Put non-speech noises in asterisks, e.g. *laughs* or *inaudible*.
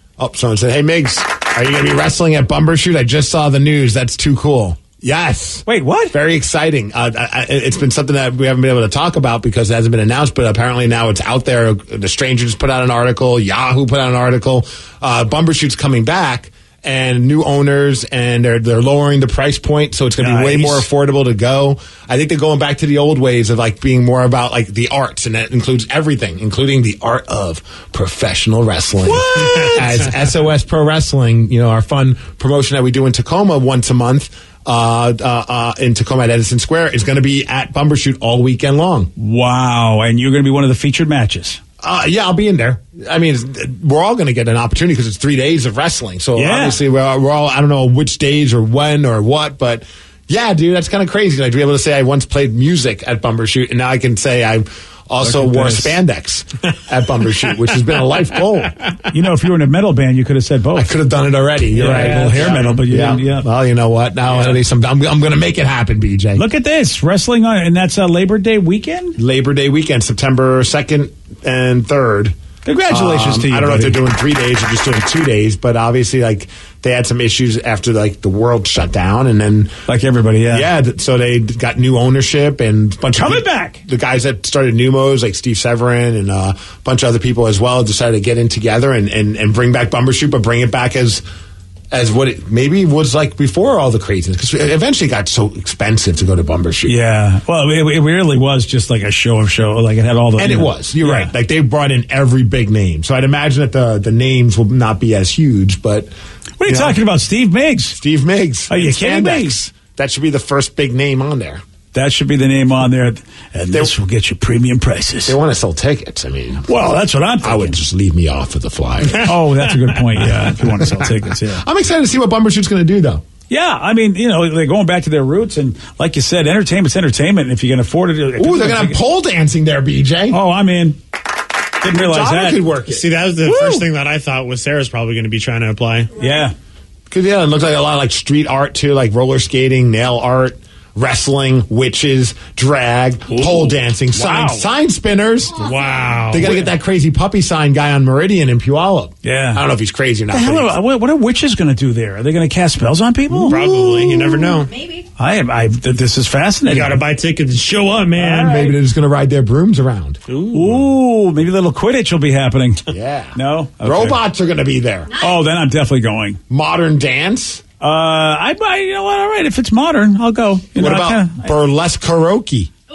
Oh, someone said, "Hey, Migs, are you going to be wrestling at Bumbershoot? I just saw the news. That's too cool." Yes. Wait, what? Very exciting. Uh, I, I- it's been something that we haven't been able to talk about because it hasn't been announced, but apparently now it's out there. The Strangers put out an article. Yahoo put out an article. Uh, Bumbershoot's coming back. And new owners, and they're they're lowering the price point, so it's going to be way Nice. more affordable to go. I think they're going back to the old ways of like being more about like the arts, and that includes everything, including the art of professional wrestling as SOS Pro Wrestling, you know, our fun promotion that we do in Tacoma once a month uh, uh, uh, in Tacoma at Edison Square is going to be at Bumbershoot all weekend long. Wow. And you're going to be one of the featured matches. Uh, yeah, I'll be in there. I mean, it's- we're all going to get an opportunity because it's three days of wrestling. So Yeah. obviously, we're, all- we're all, I don't know which days or when or what, but yeah, dude, that's kind of crazy. Like, to be able to say I once played music at Bumbershoot and now I can say I also Look at wore this. spandex at Bumbershoot, which has been *laughs* a life goal. You know, if you were in a metal band, you could have said both. I could have done it already. You're right. Well, hair Yeah. metal, but you yeah. didn't. Yeah. Well, you know what? Now at least I'm, I'm, I'm going to make it happen, BJ. Look at this wrestling on, and that's uh, Labor Day weekend. Labor Day weekend, September 2nd and 3rd. Congratulations to you, I don't know if buddy. they're doing three days or just doing two days, but obviously, like they had some issues after like the world shut down, and then like everybody, yeah, yeah. th- So they d- got new ownership and a bunch Coming of the- back. The guys that started Numos, like Steve Severin and uh, a bunch of other people as well, decided to get in together and and, and bring back Bumbershoot, but bring it back as as what it maybe was like before all the craziness because it eventually got so expensive to go to Bumbershoot. Yeah. Well, it, it really was just like a show of show. Like it had all the. And it you know. was. You're right. Like they brought in every big name. So I'd imagine that the the names will not be as huge, but What are you talking about, Steve Miggs? Steve Miggs. Are you and kidding me? Spandex. That should be the first big name on there. That should be the name on there, and *laughs* this will get you premium prices. They want to sell tickets. I mean, Well, that's what I'm I would just leave me off of the *laughs* flyer. oh, that's a good point. Yeah, if you want *laughs* to sell tickets, yeah. I'm excited to see what Bumbershoot's going to do, though. Yeah, I mean, you know, they're going back to their roots, and like you said, entertainment's entertainment. and If you can afford it, if Ooh, you they're going to can take have it- pole dancing there, BJ. Oh, I'm in. Didn't realize Donna that. could work it. See, that was the Woo! first thing that I thought was Sarah's probably going to be trying to apply. Yeah. Because yeah, it looks like a lot of like street art too, like roller skating, nail art, wrestling, witches, drag, pole dancing, sign Wow. sign spinners. Wow, They got to get that crazy puppy sign guy on Meridian in Puyallup. Yeah. I don't know if he's crazy or The not. hell but are, what what are witches going to do there? Are they going to cast spells on people? Probably. You never know. I, I, th- this is You fascinating. got to buy tickets and show up, man. Maybe they're just going to *laughs* ride their brooms around. Ooh, maybe a little Quidditch will *laughs* be happening. Yeah. No? Okay. Robots are going to be there. Oh, then I'm definitely going. Modern dance. Uh, I, I, you know what? All right, if it's modern, I'll go. You what know, I about kinda- burlesque karaoke?